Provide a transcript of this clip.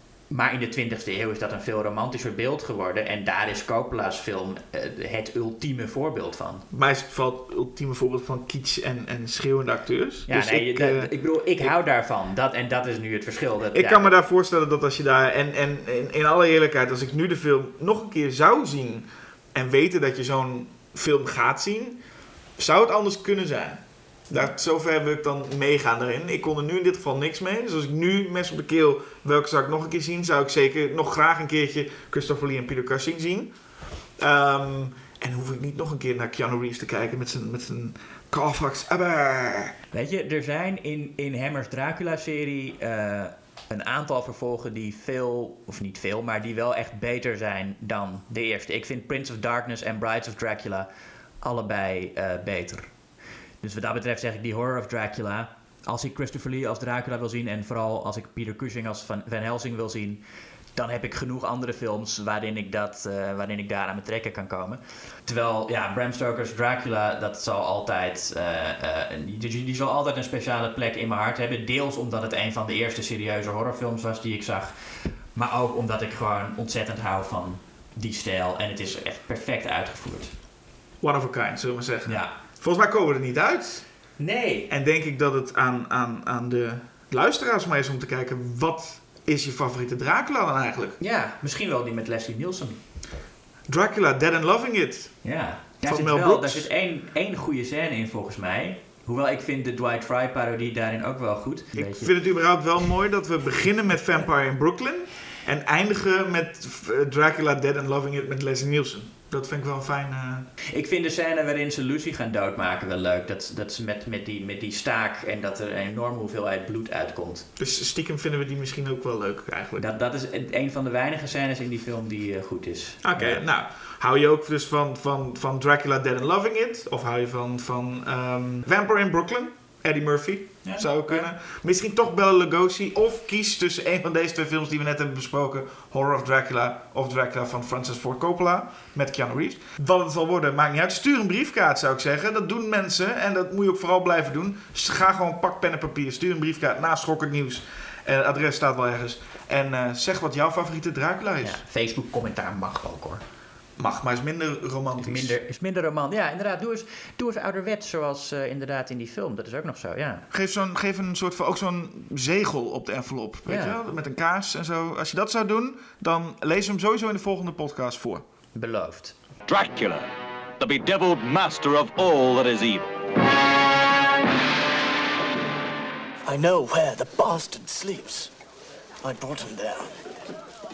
Maar in de 20e eeuw is dat een veel romantischer beeld geworden. En daar is Coppola's film eh, het ultieme voorbeeld van. Mij is het vooral het ultieme voorbeeld van kitsch en, en schreeuwende acteurs. Ja, Dus nee, ik, eh, ik bedoel, ik hou daarvan. Dat, en dat is nu het verschil. Dat, Ik ja, kan me daar voorstellen dat als je daar, en, en in, in alle eerlijkheid, als ik nu de film nog een keer zou zien en weten dat je zo'n film gaat zien, zou het anders kunnen zijn. Daar, zover wil ik dan meegaan erin. Ik kon er nu in dit geval niks mee. Dus als ik nu mes op de keel, welke zou ik nog een keer zien, zou ik zeker nog graag een keertje Christopher Lee en Peter Cushing zien. Ehm, en hoef ik niet nog een keer naar Keanu Reeves te kijken met zijn, met zijn Carfax. Aber. Weet je, er zijn in, in Hammers Dracula-serie eh, een aantal vervolgen die veel, of niet veel, maar die wel echt beter zijn dan de eerste. Ik vind Prince of Darkness en Brides of Dracula allebei eh, beter. Dus wat dat betreft zeg ik die Horror of Dracula. Als ik Christopher Lee als Dracula wil zien en vooral als ik Peter Cushing als Van, Van Helsing wil zien, dan heb ik genoeg andere films waarin ik, dat, eh, waarin ik daar aan mijn trekken kan komen. Terwijl, ja, Bram Stoker's Dracula, dat zal altijd, eh, eh, die, die zal altijd een speciale plek in mijn hart hebben. Deels omdat het een van de eerste serieuze horrorfilms was die ik zag. Maar ook omdat ik gewoon ontzettend hou van die stijl. En het is echt perfect uitgevoerd. One of a kind, zullen we zeggen. Ja. Volgens mij komen we er niet uit. Nee. En denk ik dat het aan, aan, aan de luisteraars maar is om te kijken... wat is je favoriete Dracula dan eigenlijk? Ja, misschien wel die met Leslie Nielsen. Dracula, Dead and Loving It. Ja, daar Van zit Mel wel, Brooks. daar zit één, één goede scène in volgens mij. Hoewel ik vind de Dwight Fry parodie daarin ook wel goed. Ik Beetje- vind het überhaupt wel mooi dat we beginnen met Vampire in Brooklyn... en eindigen met eh, Dracula, Dead and Loving It met Leslie Nielsen. Dat vind ik wel een fijn... Ik vind de scène waarin ze Lucy gaan doodmaken wel leuk. Dat, dat ze met, met, die, met die staak en dat er een enorme hoeveelheid bloed uitkomt. Dus stiekem vinden we die misschien ook wel leuk eigenlijk. Dat, dat is een van de weinige scènes in die film die eh, goed is. Oké, Ja. nou, hou je ook dus van, van, van Dracula Dead and Loving It? Of hou je van, van ehm, Vampire in Brooklyn? Eddie Murphy, Ja, zou kunnen. Misschien toch Bela Lugosi. Of kies tussen een van deze twee films die we net hebben besproken. Horror of Dracula of Dracula van Francis Ford Coppola met Keanu Reeves. Wat het zal worden, maakt niet uit. Stuur een briefkaart zou ik zeggen. Dat doen mensen en dat moet je ook vooral blijven doen. Dus ga gewoon pak pen en papier. Stuur een briefkaart na Schokkend Nieuws. En het adres staat wel ergens. En eh, zeg wat jouw favoriete Dracula is. Ja, Facebook commentaar mag ook hoor. Mag, maar is minder Is romantisch. minder, is minder roman. Ja, inderdaad. Doe eens, doe eens ouderwets zoals eh, inderdaad in die film. Dat is ook nog zo, ja. Geef, zo'n, geef een soort van, ook zo'n zegel op de envelop, weet Ja. je wel? Met een kaars en zo. Als je dat zou doen, dan lees hem sowieso in de volgende podcast voor. Beloofd. Dracula, the bedeviled master of all that is evil. I know where the bastard sleeps. I brought him there.